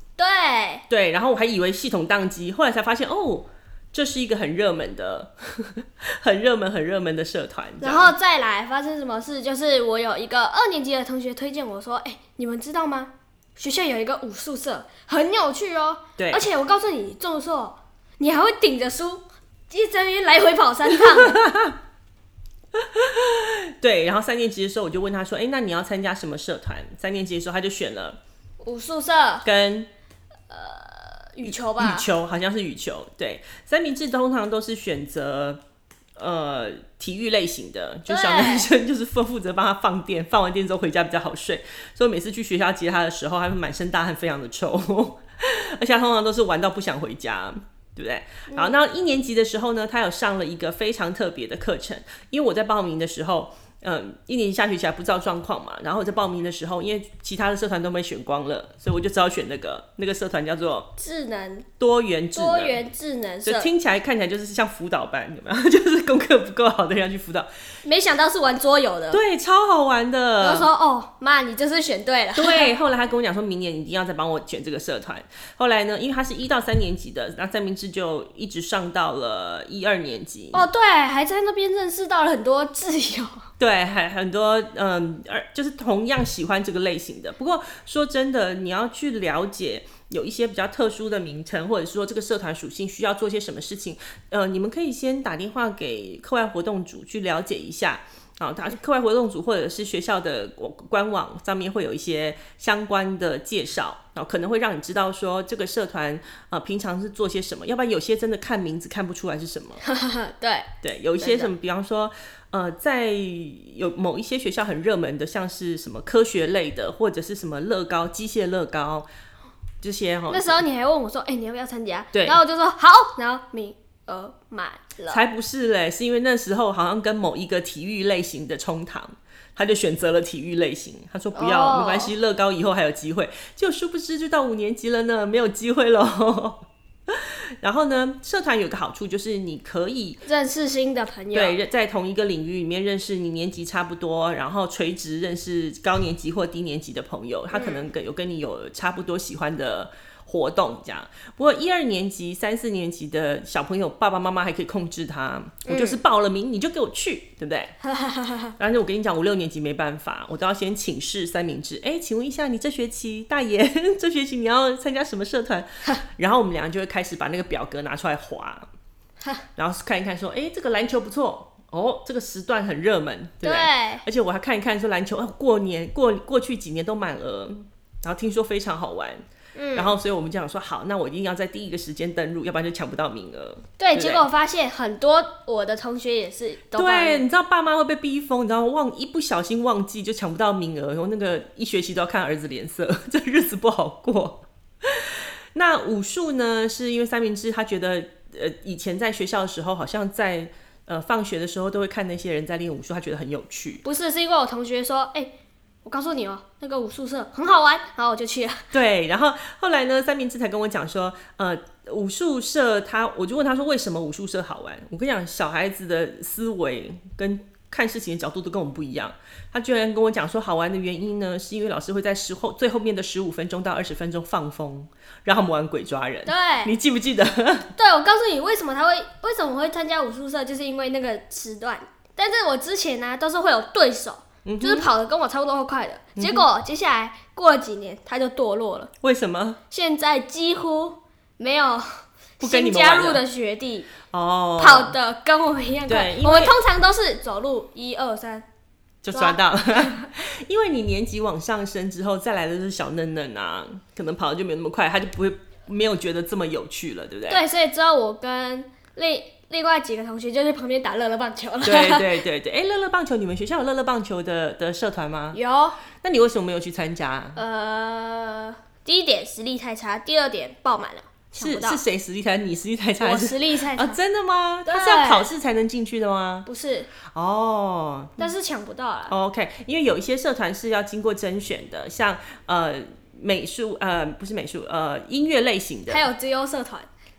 对，对，然后我还以为系统宕机，后来才发现哦，这是一个很热门的、 很热门、很热门的社团。这然样后再来发生什么事？就是我有一个二年级的同学推荐我说：“哎、你们知道吗？学校有一个武术社，很有趣哦。对而且我告诉你，中硕，你还会顶着书，一直在那边来回跑三趟。对，然后三年级的时候我就问他说：“哎，那你要参加什么社团？”三年级的时候他就选了武术社，跟羽球吧羽，球，好像是羽球。对，三明治通常都是选择呃体育类型的，就小男生就是负负责帮他放电，放完电之后回家比较好睡。所以每次去学校接他的时候， 他会满身大汗，非常的臭，而且他通常都是玩到不想回家。对不对？好，那一年级的时候呢，他有上了一个非常特别的课程，因为我在报名的时候，嗯，一年级下学期还不知道状况嘛，然后我在报名的时候，因为其他的社团都被选光了，所以我就只好选那个那个社团叫做智能多元智能，多元智能就社。听起来看起来就是像辅导班，有没有？ 就是功课不够好的人要去辅导，没想到是玩桌游的。对，超好玩我就的。说：“哦，妈，你这次选对了。对，后来他跟我讲说，明年一定要再帮我选这个社团。后来呢，因为他是一到三年级的，那三明治就一直上到了一二年级”。哦，对，还在那边认识到了很多挚友。 对，还很多嗯，而就是同样喜欢这个类型的。不过说真的，你要去了解有一些比较特殊的名称，或者说这个社团属性需要做些什么事情，呃，你们可以先打电话给课外活动组去了解一下。啊，他课外活动组或者是学校的官官网上面会有一些相关的介绍，然后可能会让你知道说这个社团呃平常是做些什么，要不然有些真的看名字看不出来是什么。对，对，有一些真的什么，比方说，呃，在有某一些学校很热门的，像是什么科学类的，或者是什么乐高、机械乐高这些哈那，时候你还问我说：“哎、你要不要参加？”对然后我就说：“好。”然后名额满了。才不是嘞，是因为那时候好像跟某一个体育类型的冲堂。他就选择了体育类型，他说不要哦没关系，乐高以后还有机会。就殊不知，就到五年级了呢，没有机会喽。 然后呢，社团有一个好处就是你可以认识新的朋友，对，认在同一个领域里面认识你年级差不多，然后垂直认识高年级或低年级的朋友，他可嗯能跟有跟你有差不多喜欢的活动这样。不过一二年级、三四年级的小朋友，爸爸妈妈还可以控制他，我嗯就是报了名你就给我去，对不对？但是我跟你讲，五六年级没办法，我都要先请示三明治。哎、请问一下，你这学期大爷 这学期你要参加什么社 团？然后我们两个就会开始把那个表格拿出来划， 然后看一看说，哎、这个篮球不错。哦，这个时段很热门，对不对？对而且我还看一看说篮球，哦，过年过过去几年都满额，然后听说非常好玩，嗯，然后所以我们就想说，好，那我一定要在第一个时间登录，要不然就抢不到名额。对，对结果我发现很多我的同学也是都报对，名，你知道爸妈会被逼疯，你知道忘一不小心忘记就抢不到名额，然后那个一学期都要看儿子脸色， 这日子不好过。那武术呢，是因为三明治他觉得，呃，以前在学校的时候，好像在呃放学的时候都会看那些人在练武术，他觉得很有趣。不是是因为我同学说，哎、我告诉你哦、那个武术社很好玩，然后我就去 了。对，然后后来呢，三明治才跟我讲说，呃，武术社他，我就问他说为什么武术社好玩？我跟你讲，小孩子的思维跟看事情的角度都跟我们不一样。他居然跟我讲说好玩的原因呢，是因为老师会在时后最后面的十五分钟到二十分钟放风，让他们玩鬼抓人。对，你记不记得？ 对，我告诉你，为什么他会，为什么我会参加武术社，就是因为那个时段。但是我之前呢、都是会有对手，嗯就是跑得跟我差不多快的。结果接下来过了几年，他就堕落了。为什么？现在几乎没有不跟你新们玩加了入的学弟哦，跑得跟我们一样快对因。为我们通常都是走路一二三，就抓到了， 因为你年级往上升之后，再来的就是小嫩嫩啊，可能跑的就没有那么快，他就不会没有觉得这么有趣了，对不对？对，所以之后我跟另另外几个同学就去旁边打乐乐棒球了。对对对 对，哎、乐乐棒球，你们学校有乐乐棒球的的社团吗？ 有那你为什么没有去参加啊？呃，第一点实力太差，第二点爆满了，抢不是到是。谁实力差？你实力太差我还是？实力太差，啊，真的吗？对他是要考试才能进去的吗？不是，哦、但是抢不到啦。 o k 因为有一些社团是要经过甄选的，像呃美术呃不是美术呃音乐类型的还，有资优社团，